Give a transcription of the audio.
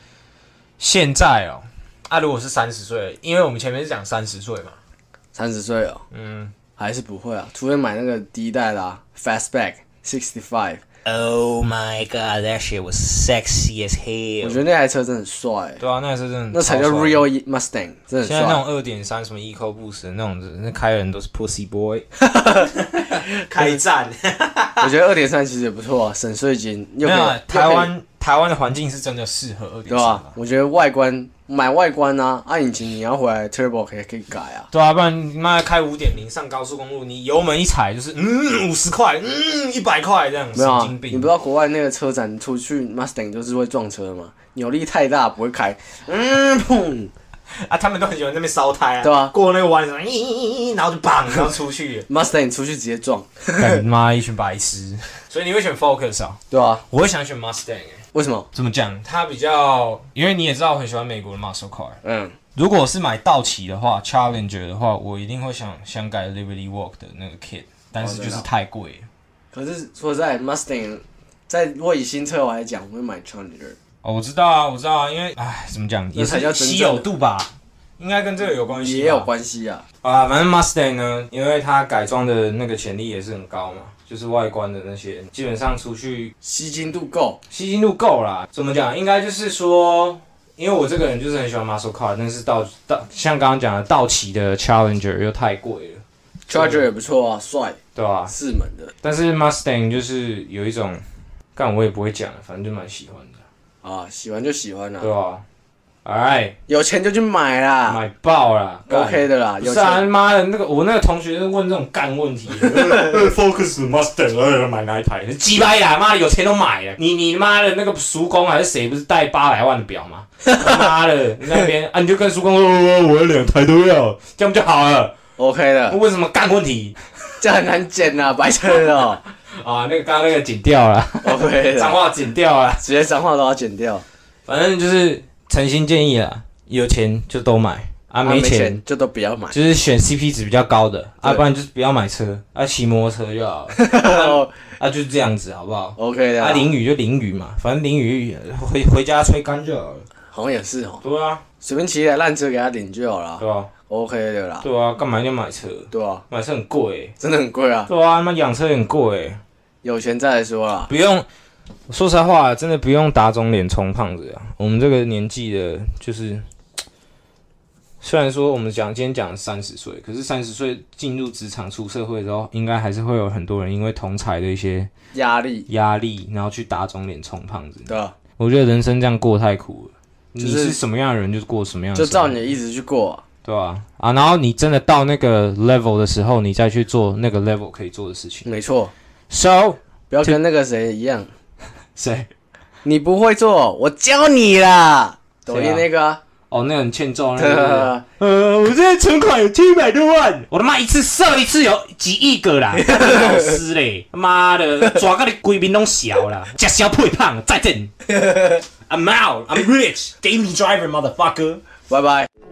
现在哦，啊，如果是三十岁，因为我们前面是讲三十岁嘛，三十岁哦，嗯，还是不会啊，除非买那个第一代啦，Fastback sixty five， Oh my god, that shit was sexy as 我 hell 觉得那台车真的很帅欸、对啊，那个是真的，那才叫。real 啊 Mustang，真的很现在那种帅。二点三什么 Eco Boost 那种，那开的人都是 Pussy Boy。开战，我觉得二点三其实也不错啊，省税金又可以啊没有又啊可以台湾台湾的环境是真的适合二点对三吧、啊。我觉得外观买外观啊，按引擎你要回来 turbo 可以可以改啊。对啊，不然你妈开五点零上高速公路，你油门一踩就是嗯五十块，嗯一百块这样，没有神啊，经你病。不知道国外那个车展出去 Mustang 就是会撞车嘛，扭力太大不会开，嗯砰啊？他们都很喜欢在那边烧胎啊，对啊。过那个弯的时候，咦咦咦咦然后就砰，然后出去，Mustang 出去直接撞，干妈一群白痴，所以你会选 Focus 啊？对啊，我会想选 Mustang 欸为什么？怎么讲？它比较，因为你也知道我很喜欢美国的 muscle car。嗯，如果是买道奇的话，Challenger 的话，我一定会想想改 Liberty Walk 的那个 kit，但是就是太贵了。可是说实在 Mustang 在如果以新车我来讲，我会买 Challenger，哦，我知道啊，我知道啊，因为唉，怎么讲，也那才叫是真正的稀有度吧，应该跟这个有关系吧。也有关系啊。啊，反正 Mustang 呢，因为它改装的那个潜力也是很高嘛，就是外观的那些，基本上出去吸金度够，吸睛度够啦。怎么讲？应该就是说，因为我这个人就是很喜欢 muscle car，但是道道像刚刚讲的道奇的 Challenger 又太贵了， Charger 也不错啊，帅，对吧、四门的但是 Mustang 就是有一种，干我也不会讲了，反正就蛮喜欢的，啊，喜欢就喜欢啦、对吧、Alright，有钱就去买啦买爆啦干，OK 的啦，不有是啊，钱妈的，那个我那个同学就问这种干问题呃，Focus Mustang，呃，买哪一台？鸡掰啦，啊妈的，有钱都买了。你你妈的那个叔公还是谁，不是带八百万的表 吗？妈的，你那边啊，你就跟叔公说，呃我有两台都要，这样不就好了？ ，OK 的。为什么干问题这很难剪啊， 白痴哦、啊？那个刚刚那个剪掉了， OK 脏的，话剪掉了，直接脏话都要剪掉。反正就是诚心建议啦，有钱就都买啊，没钱钱就都不要买。就是选 CP 值比较高的，啊，对不然就是不要买车，啊，骑摩托车就好了，哦啊，就是这样子，好不好？ OK 的啊，啊，淋雨就淋雨嘛，反正淋雨呃回回家吹干就好了。好像也是哦。对啊，随便骑一台烂车给他领就好了对吧、 ，OK 的啦。对啊，干嘛一定要买车？对啊，买车很贵、真的很贵啊，对啊，他妈养车很贵、有钱再来说啦。不用。说实话，真的不用打肿脸充胖子啊！我们这个年纪的，就是虽然说我们讲今天讲三十岁，可是三十岁进入职场、出社会之后，应该还是会有很多人因为同才的一些压力，压力，然后去打肿脸充胖子。对啊，我觉得人生这样过太苦了。就是你是什么样的人，嗯就是过什么样的就生活，照你的意思去过啊、对吧、啊？然后你真的到那个 level 的时候，你再去做那个 level 可以做的事情。没错， So 不要跟那个谁一样，谁？你不会做，我教你啦。抖音那个啊、哦，那个很欠揍，那个是不 是。呵呃，我现在存款有七百多万，我他妈一次射一次有几亿 个啦！他是老师嘞，妈的，抓个你贵宾都小啦，假小配胖，再见。I'm out, I'm rich, daily driver motherfucker。拜拜。